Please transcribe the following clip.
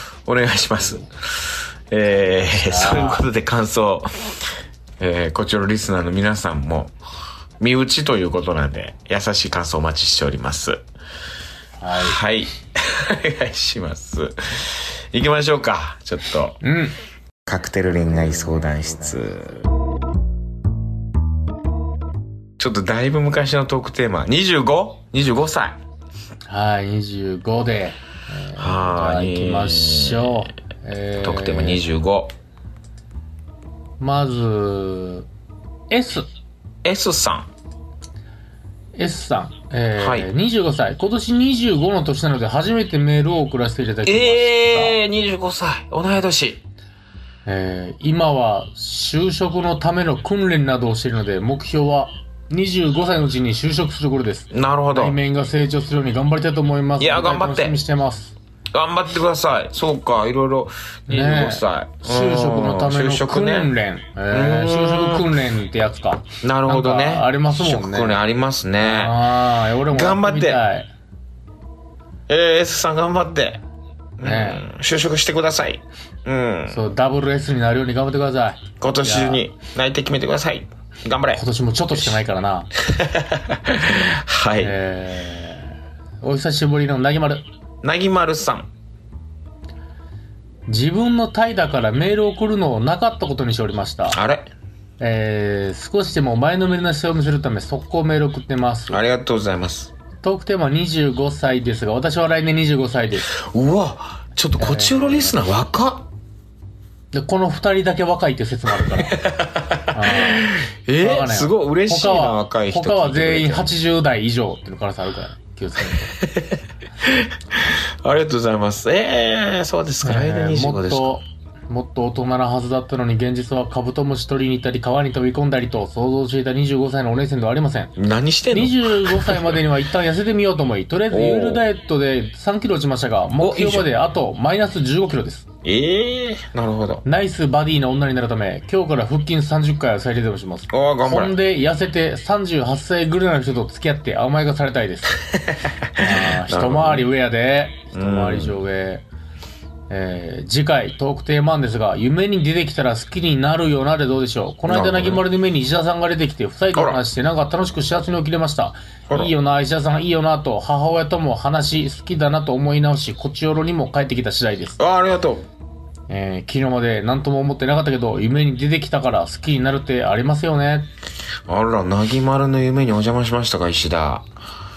お願いします。えー、そういうことで感想、えー、こちらのリスナーの皆さんも、身内ということなんで、優しい感想お待ちしております。はい。はい。 お願いします。行きましょうか。ちょっと。うん。カクテル恋愛相談室。ちょっとだいぶ昔のトークテーマ。25?25 歳。はい、25で、えー、はーいじゃあ行きましょう。えー得点も25。まず、S。 S さ S さん、えーはい25歳。今年25の年なので初めてメールを送らせていただん。きました。ええー、25歳。同い年。えー今は就職のための訓練などをしているので、目標は25歳のうちに就職する頃です。なるほど。対頑面が成長するように頑張りたいと思います。いや頑張って楽しみにしてます。張ってください。そうか、いろいろ。ねえ25歳。就職のためうんの就職訓練。ね。うーえーん就職訓練ってやつか。なるほどね。なんかありますもんね就職訓練ありますね。ああ、俺もやみたい。えー、S さん頑張って。うんね就職してください。うん。そう、ダブル S になるように頑張ってください。今年中に内定決めてください。頑張れ今。年もちょっとしかないからな。 はい。えー、お久しぶりのなぎまる。なぎまるさん。自分の怠惰からメールを送るのをなかったことにしておりました。あれえー、少しでも前のめりな姿勢を見せるため速攻メールを送ってます。ありがとうございます。トークテーマ25歳ですが、私は来年25 歳です。うわ、ちょっとこっちのリスナー若っ。で、この二人だけ若いっていう説もある から。えわかんー、ないすごい嬉しいな、他は若い人。他は全員あ80代以上っていうのからさあるから、気をつけて。りがとうございます。えー、そうですか。 来年えー25もっですか。と、もっと大人なはずだったのに、現実はカブトムシ取りに行ったり、川に飛び込んだりと、想像していた25歳のお姉さんではありません。何してんの25歳までには一旦痩せてみようと思い、とりあえずユールダイエットで3キロ落ちましたが、目標まであとマイナス15キロです。ええー、なるほど。ナイスバディな女になるため、今日から腹筋30回を最低でもします。おー、頑張ほんれ。で、痩せて38歳ぐらいの人と付き合って甘えがされた いです。あー一回り上やで。一回り上上。えー次回トークテーマなんですが、夢に出てきたら好きになるよなでどうでしょう。この間、なるなほどねぎまるの夢に石田さんが出てきて、夫妻とあら話して、なんか楽しく幸せに起きれましたあ。らいいよな、石田さんいいよなと、母親とも話し、好きだなと思い直し、こちよろにも帰ってきた次第です。あー、ありがとう。えー昨日まで何とも思ってなかったけど、夢に出てきたから好きになるってありますよね。あら、なぎまるの夢にお邪魔しましたか、石田。